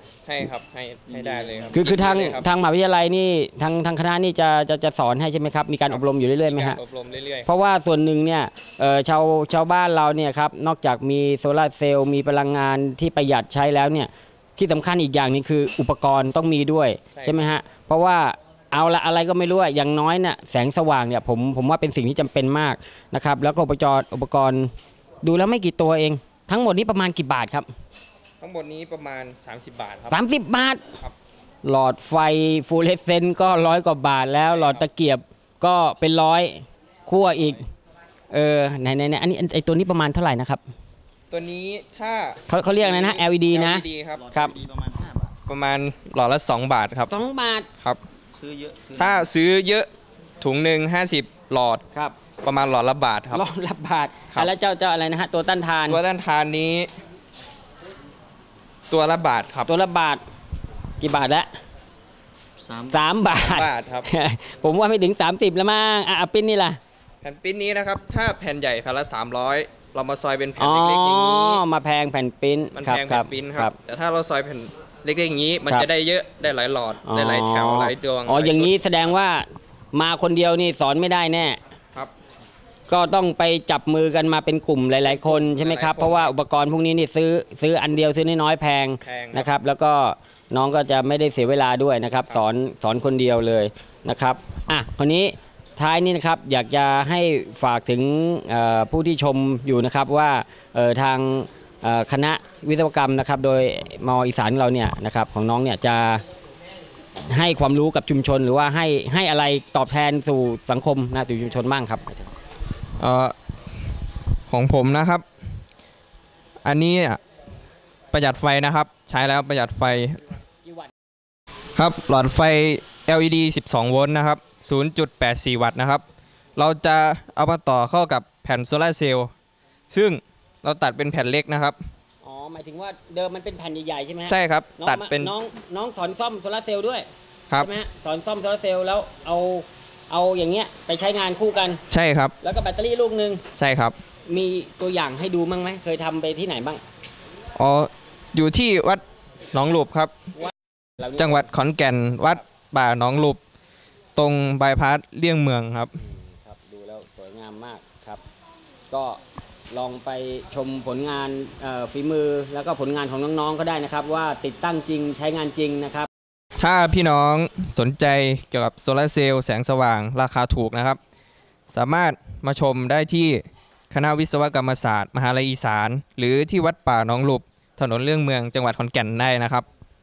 ให้ครับให้ให้ได้เลยครับคือคือทางยินดีเลยรับทางมหาวิทยาลัยนี่ทางทางคณะนี่จะจะจะสอนให้ใช่ไหมครับ มีการอบรมอยู่เรื่อยๆไหมฮะ กาอบรมเรื่อยเพราะว่าส่วนหนึ่งเนี่ยเอ่อชาวชาวบ้านเราเนี่ยครับนอกจากมีโซลาร์เซลล์มีพลังงานที่ประหยัดใช้แล้วเนี่ยที่สำคัญอีกอย่างหนึงคืออุปกรณ์ต้องมีด้วยใช่ไหมฮะเพราะว่า เอาละอะไรก็ไม่รู้อะอย่างน้อยเนี่ยแสงสว่างเนี่ยผมผมว่าเป็นสิ่งที่จำเป็นมากนะครับแล้วก็อุปกรณ์อุปกรณ์ดูแล้วไม่กี่ตัวเอง ทั้งหมดนี้ประมาณกี่บาทครับ ทั้งหมดนี้ประมาณ 30 บาทครับ 30 บาทครับหลอดไฟฟูลเลสเซนก็ร้อยกว่าบาทแล้วหลอดตะเกียบก็เป็นร้อยคั่วอีกเออไหนไหนไหนอันนี้ไอตัวนี้ประมาณเท่าไหร่นะครับ ตัวนี้ถ้าเขาเขาเรียกอะไรนะ LED นะ LED ครับครับดีประมาณ5บาทประมาณหลอดละ 2 บาทครับสองบาทครับ ซื้อเยอะซื้อถ้าซื้อเยอะถุงหนึ่ง50 หลอดครับประมาณหลอดละบาทครับร้อยละบาทครับแล้วเจ้าเจ้าอะไรนะฮะตัวต้านทานตัวด้านทานนี้ ตัวละบาทครับ ตัวละบาทกี่บาทแล้วสามสามบาท บาทครับ ผมว่าไม่ถึง 30 แล้วมั้งอะอะปิ้นนี่ล่ะแผ่นปริ้นนี้นะครับ ถ้าแผ่นใหญ่แผ่นละ300 เรามาซอยเป็นแผ่นอ๋อเล็กๆอย่างนี้มาแพงแผ่นปิ้นมันครับแพงคแผ่รับนปริ้นคครัรับ บ แต่ถ้าเราซอยแผ่น เล็กๆอย่างนี้มันครับ จะได้เยอะได้หลายหลอดได้หลายแถวหลายดวงอ๋อ หลอย่างนี้นี้แสดงว่ามาคนเดียวนี่สอนไม่ได้แน่ ครับ ก็ต้องไปจับมือกันมาเป็นกลุ่มหลาย ๆ คนใช่ไหมครับ หลายๆคนเพราะว่าอุปกรณ์พวกนี้นี่ซื้อซื้ออันเดียวซื้อน้อยๆแพงแพงครับนะครับ แล้วก็น้องก็จะไม่ได้เสียเวลาด้วยนะครับ สอนสอนคนเดียวเลยนะครับอะคนนี้ท้ายนี้นะครับอยากจะให้ฝากถึงเอ่อผู้ที่ชมอยู่นะครับว่าเอ่อทางเอ่อ คณะวิศวกรรมนะครับ โดยมออีสานของเราเนี่ยนะครับของน้องเนี่ยจะให้ความรู้กับชุมชน หรือว่าให้ให้อะไรตอบแทนสู่สังคมนะสู่ชุมชนบ้างครับเอ่อของผมนะครับ อันนี้อะประหยัดไฟนะครับ ใช้แล้วประหยัดไฟ ครับหลอดไฟ LED 12 โวลต์นะครับ 0.84 วัตต์นะครับ เราจะเอามาต่อเข้ากับแผ่นโซลาร์เซลล์ซึ่ง เราตัดเป็นแผ่นเล็กนะครับ อ๋อหมายถึงว่าเดิมมันเป็นแผ่นใหญ่ๆใช่ไหมฮะใช่ครับน้องตัดมาเป็นน้องน้องสอนซ่อมโซลาร์เซลล์ด้วยครับใช่ไหมฮะสอนซ่อมโซลาร์เซลล์แล้วเอาเอาอย่างเงี้ยไปใช้งานคู่กันใช่ครับ แล้วก็แบตเตอรี่ลูกหนึ่งใช่ครับ มีตัวอย่างให้ดูบ้างไหมเคยทำไปที่ไหนบ้างอ๋ออยู่ที่วัดหนองหลูบครับเราเนี่ยจังหวัดขอนแก่นวัดป่าหนองหลูบตรงบายพาสเลี่ยงเมืองครับครับ ดูแล้วสวยงามมากครับ ก็ ลองไปชมผลงานฝีมือ แล้วก็ผลงานของน้องๆก็ได้นะครับ ว่าติดตั้งจริงใช้งานจริงนะครับ ถ้าพี่น้องสนใจเกี่ยวกับโซลาร์เซลล์แสงสว่างราคาถูกนะครับ สามารถมาชมได้ที่คณะวิศวกรรมศาสตร์ มหาลัยอีสาน หรือที่วัดป่าหนองหลุบถนนเรื่องเมืองจังหวัดขอนแก่นได้นะครับ